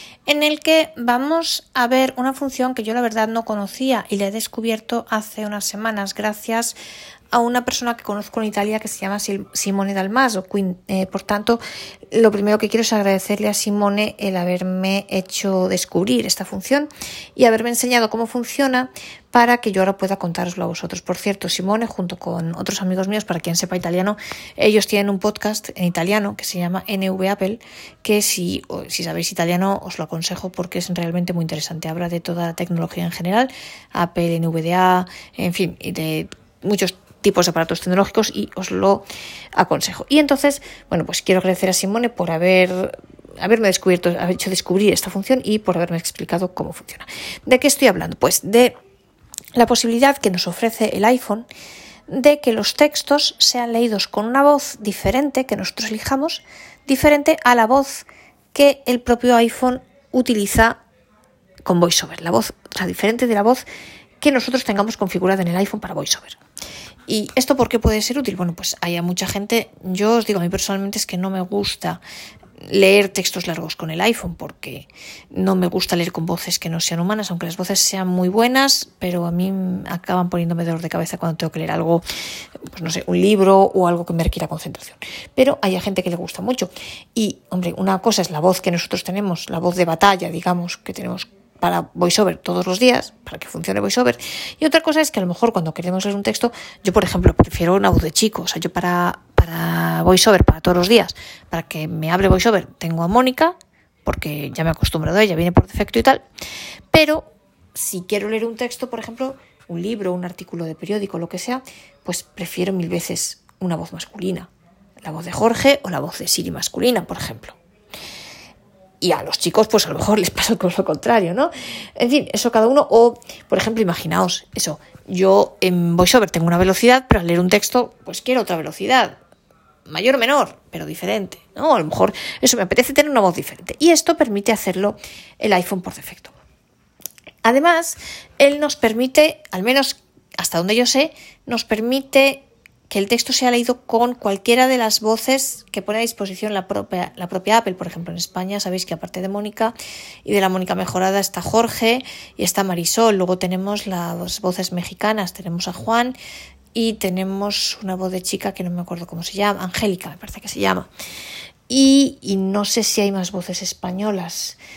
en el que vamos a ver una función que yo la verdad no conocía y la he descubierto hace unas semanas gracias a una persona que conozco en Italia que se llama Simone Dalmaso. Eh, por tanto, lo primero que quiero es agradecerle a Simone el haberme hecho descubrir esta función y haberme enseñado cómo funciona para que yo ahora pueda contároslo a vosotros. Por cierto, Simone, junto con otros amigos míos, para quien sepa italiano, ellos tienen un podcast en italiano que se llama NV Apple, que si, si sabéis italiano os lo aconsejo porque es realmente muy interesante. Habla de toda la tecnología en general, Apple, NVDA, en fin, de muchos tipos de aparatos tecnológicos y os lo aconsejo. Y entonces, bueno, pues quiero agradecer a Simone por haber haberme descubierto, haber hecho descubrir esta función y por haberme explicado cómo funciona. ¿De qué estoy hablando? Pues de la posibilidad que nos ofrece el iPhone de que los textos sean leídos con una voz diferente que nosotros elijamos, diferente a la voz que el propio iPhone utiliza con VoiceOver, la voz, o sea, diferente de la voz que nosotros tengamos configurada en el iPhone para VoiceOver. ¿Y esto por qué puede ser útil? Bueno, pues hay a mucha gente, yo os digo, a mí personalmente es que no me gusta leer textos largos con el iPhone porque no me gusta leer con voces que no sean humanas, aunque las voces sean muy buenas, pero a mí acaban poniéndome dolor de cabeza cuando tengo que leer algo, pues no sé, un libro o algo que me requiera concentración. Pero hay a gente que le gusta mucho. Y, hombre, una cosa es la voz que nosotros tenemos, la voz de batalla, digamos, que tenemos para VoiceOver todos los días, para que funcione VoiceOver. Y otra cosa es que a lo mejor cuando queremos leer un texto, yo por ejemplo prefiero una voz de chico, o sea, yo para, para VoiceOver, para todos los días, para que me hable VoiceOver, tengo a Mónica, porque ya me he acostumbrado a ella, viene por defecto y tal. Pero si quiero leer un texto, por ejemplo, un libro, un artículo de periódico, lo que sea, pues prefiero mil veces una voz masculina. La voz de Jorge o la voz de Siri masculina, por ejemplo y a los chicos pues a lo mejor les pasa con lo contrario, ¿no? En fin, eso cada uno o, por ejemplo, imaginaos eso, yo en VoiceOver tengo una velocidad, pero al leer un texto pues quiero otra velocidad, mayor o menor, pero diferente, ¿no? A lo mejor eso me apetece tener una voz diferente y esto permite hacerlo el iPhone por defecto. Además, él nos permite, al menos hasta donde yo sé, nos permite que el texto sea leído con cualquiera de las voces que pone a disposición la propia, la propia Apple. Por ejemplo, en España sabéis que aparte de Mónica y de la Mónica mejorada está Jorge y está Marisol. Luego tenemos las voces mexicanas, tenemos a Juan y tenemos una voz de chica que no me acuerdo cómo se llama, Angélica me parece que se llama. Y, y no sé si hay más voces españolas.